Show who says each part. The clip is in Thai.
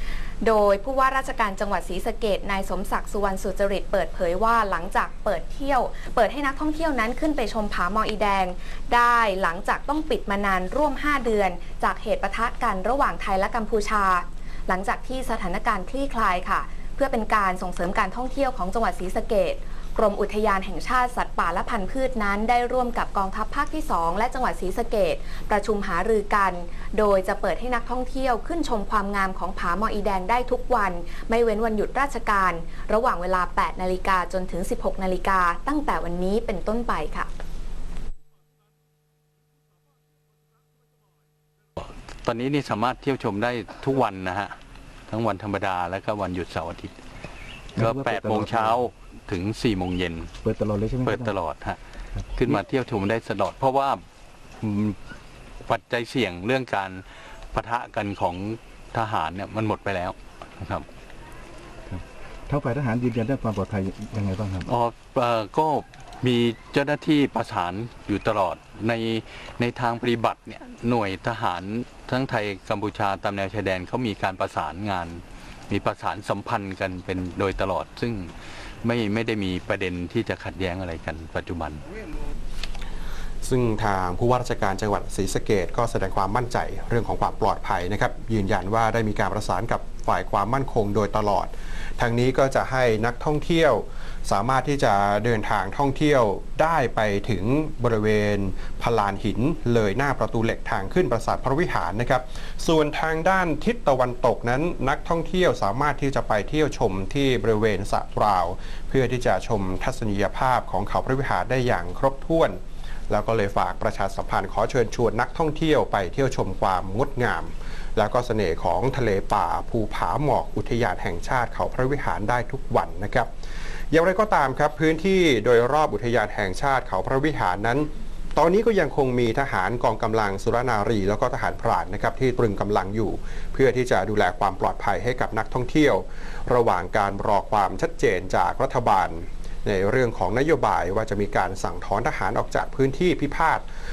Speaker 1: โดยผู้ว่าราชการจังหวัดศรีสะเกดนายสมศักดิ์สุวรรณสุจริตเปิดเผยว่าหลังจากเปิดเที่ยว เปิดให้นักท่องเที่ยวนั้นขึ้นไปชมผาหมออีแดง ได้หลังจากต้องปิดมานานร่วม 5 เดือน จากเหตุปะทะกันระหว่างไทยและกัมพูชา หลังจากที่สถานการณ์คลี่คลายค่ะ เพื่อเป็นการส่งเสริมการท่องเที่ยวของจังหวัดศรีสะเกด กรมอุทยานแห่งชาติสัตว์ป่าและพันธุ์พืชนั้น ได้ร่วมกับกองทัพภาคที่ 2 และจังหวัดศรีสะเกดประชุมหารือกัน โดยจะเปิดให้นักท่องเที่ยวขึ้นชมความงามของผาหมออีแดงได้ทุกวัน ไม่เว้นวันหยุดราชการ ระหว่างเวลา 8 นาฬิกาจนถึง 16 นาฬิกาตั้งแต่วันนี้เป็นต้นไปค่ะ
Speaker 2: ตอนนี้นี่สามารถเที่ยวชมได้ทุกวันนะฮะ ทั้งวันธรรมดาและก็วันหยุดเสาร์อาทิตย์ ก็
Speaker 3: เรียกว่าเปิด
Speaker 2: 8โมงเช้าถึง4โมงเย็น
Speaker 3: เปิดตลอดเลยใช่ไหมครับ
Speaker 2: เปิดตลอดฮะ
Speaker 3: ครับ
Speaker 2: ขึ้นมาเที่ยวชมได้ตลอด เพราะว่าอืมปัจจัยเสี่ยงเรื่องการปะทะกันของทหารเนี่ยมันหมดไปแล้วนะครับ
Speaker 3: ทางฝ่ายทหารยืนยันเรื่องความปลอดภัยยังไงบ้างครับ
Speaker 2: อ๋อเอ่อก็มีเจ้าหน้าที่ประสานอยู่ตลอดในในทางปฏิบัติเนี่ยหน่วยทหารทั้งไทยกัมพูชาตามแนวชายแดนเขามีการประสานงาน มีประสานสัมพันธ์กันเป็นโดยตลอด ซึ่งไม่ไม่ได้มีประเด็นที่จะขัดแย้งอะไรกันปัจจุบัน
Speaker 4: ซึ่งทางผู้ว่าราชการจังหวัดศรีสะเกดก็แสดงความมั่นใจเรื่องของความปลอดภัยนะครับ ยืนยันว่าได้มีการประสานกับ ฝ่ายความมั่นคงโดยตลอดทางนี้ก็จะให้นักท่องเที่ยวสามารถที่จะเดินทางท่องเที่ยวได้ไปถึงบริเวณพลานหินเลยหน้าประตูเหล็กทางขึ้นปราสาทพระวิหารนะครับ ส่วนทางด้านทิศตะวันตกนั้น นักท่องเที่ยวสามารถที่จะไปเที่ยวชมที่บริเวณสระราว เพื่อที่จะชมทัศนียภาพของเขาพระวิหารได้อย่างครบถ้วน แล้วก็เลยฝากประชาสัมพันธ์ขอเชิญชวนนักท่องเที่ยวไปเที่ยวชมความงดงาม แล้วก็เสน่ห์ของทะเลป่าภูผาหมอกอุทยานแห่งชาติเขาพระวิหารได้ทุกวันนะครับอย่างไรก็ตามครับพื้นที่โดยรอบอุทยานแห่งชาติเขาพระวิหารนั้น ตอนนี้ก็ยังคงมีทหารกองกำลังสุรนารี แล้วก็ทหารพรานนะครับที่ตรึงกำลังอยู่ เพื่อที่จะดูแลความปลอดภัยให้กับนักท่องเที่ยว ระหว่างการรอความชัดเจนจากรัฐบาล ในเรื่องของนโยบายว่าจะมีการสั่งถอนทหารออกจากพื้นที่พิพาท